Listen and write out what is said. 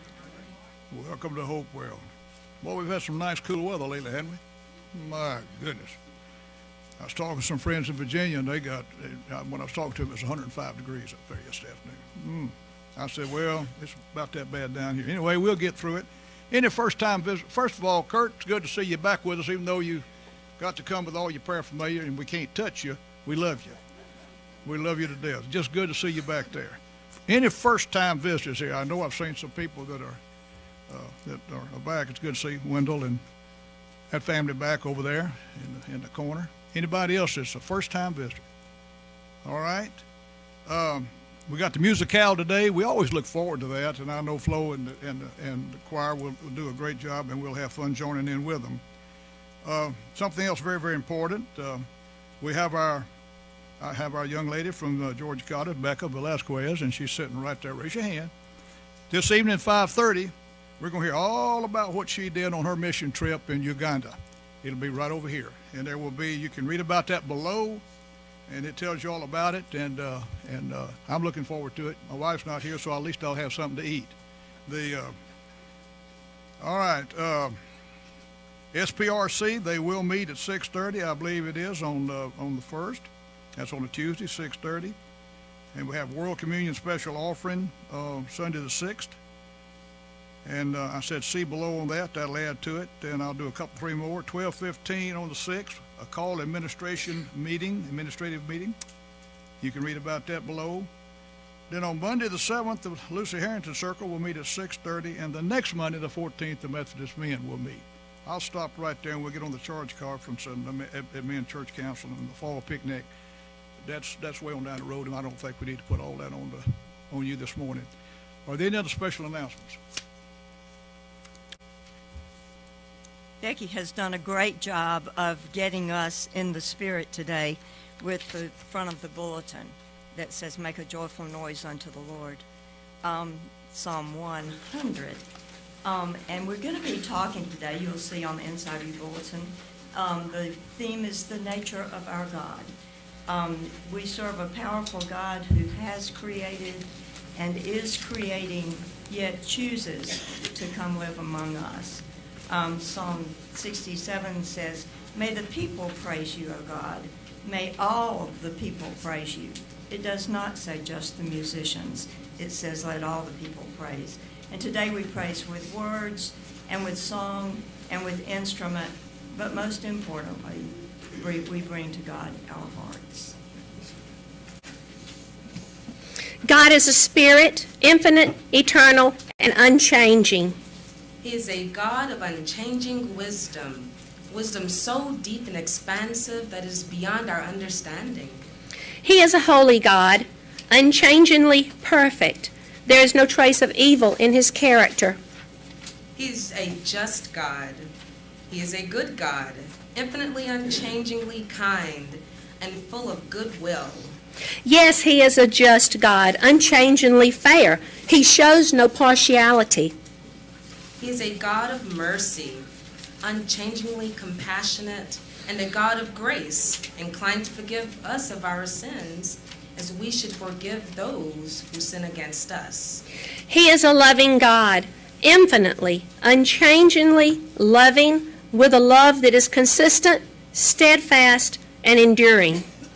Welcome to Hopewell. Well, we've had some nice, cool weather lately, haven't we? My goodness. I was talking to some friends in Virginia, and they got, when I was talking to them, it was 105 degrees up there yesterday afternoon. Mm. I said, well, it's about that bad down here. Anyway, we'll get through it. Any first time visit, first of all, Kurt, it's good to see you back with us, even though you got to come with all your paraphernalia and we can't touch you. We love you. We love you to death. Just good to see you back there. Any first-time visitors here? I know I've seen some people that are uh, that are back. It's good to see Wendell and that family back over there in the, in the corner. Anybody else that's a first-time visitor? All right. Um, we got the musicale today. We always look forward to that, and I know Flo and the, and the, and the choir will, will, do a great job, and we'll have fun joining in with them. Uh, something else very, very important. Uh, we have our I have our young lady from uh, Georgia Cottage, Becca Velasquez, and she's sitting right there. Raise your hand. This evening at 5:30, we're going to hear all about what she did on her mission trip in Uganda. It'll be right over here, and there will be. You can read about that below, and it tells you all about it. And uh, and uh, I'm looking forward to it. My wife's not here, so at least I'll have something to eat. The uh, all right. Uh, SPRC, they will meet at 6:30, I believe it is on uh, on the first. That's on a Tuesday, 6:30. And we have World Communion Special Offering uh, Sunday the 6th. And uh, I said see below on that. That'll add to it. Then I'll do a couple, three more. 12:15 on the 6th, a call administration meeting, administrative meeting. You can read about that below. Then on Monday the 7th, the Lucy Harrington Circle will meet at 6:30, and the next Monday, the 14th, the Methodist Men will meet. I'll stop right there, and we'll get on the charge card from some at Men Church Council and the fall picnic that's that's way on down the road, and I don't think we need to put all that on the on you this morning. Are there any other special announcements? Becky has done a great job of getting us in the spirit today with the front of the bulletin that says, Make a joyful noise unto the Lord. Um, Psalm 100. Um, and we're going to be talking today, you'll see on the inside of your bulletin. Um, the theme is the nature of our God. Um, we serve a powerful God who has created and is creating, yet chooses to come live among us. Um, Psalm 67 says, May the people praise you, O God. May all the people praise you. It does not say just the musicians. It says, Let all the people praise. And today we praise with words and with song and with instrument, but most importantly, we bring to God our hearts. God is a spirit, infinite, eternal, and unchanging. He is a God of unchanging wisdom, wisdom so deep and expansive that is beyond our understanding. He is a holy God, unchangingly perfect. There is no trace of evil in his character. He is a just God. He is a good God, infinitely unchangingly kind, and full of goodwill. Yes, he is a just God, unchangingly fair. He shows no partiality. He is a God of mercy, unchangingly compassionate, and a God of grace, inclined to forgive us of our sins as we should forgive those who sin against us. He is a loving God, infinitely, unchangingly loving, with a love that is consistent, steadfast, and enduring.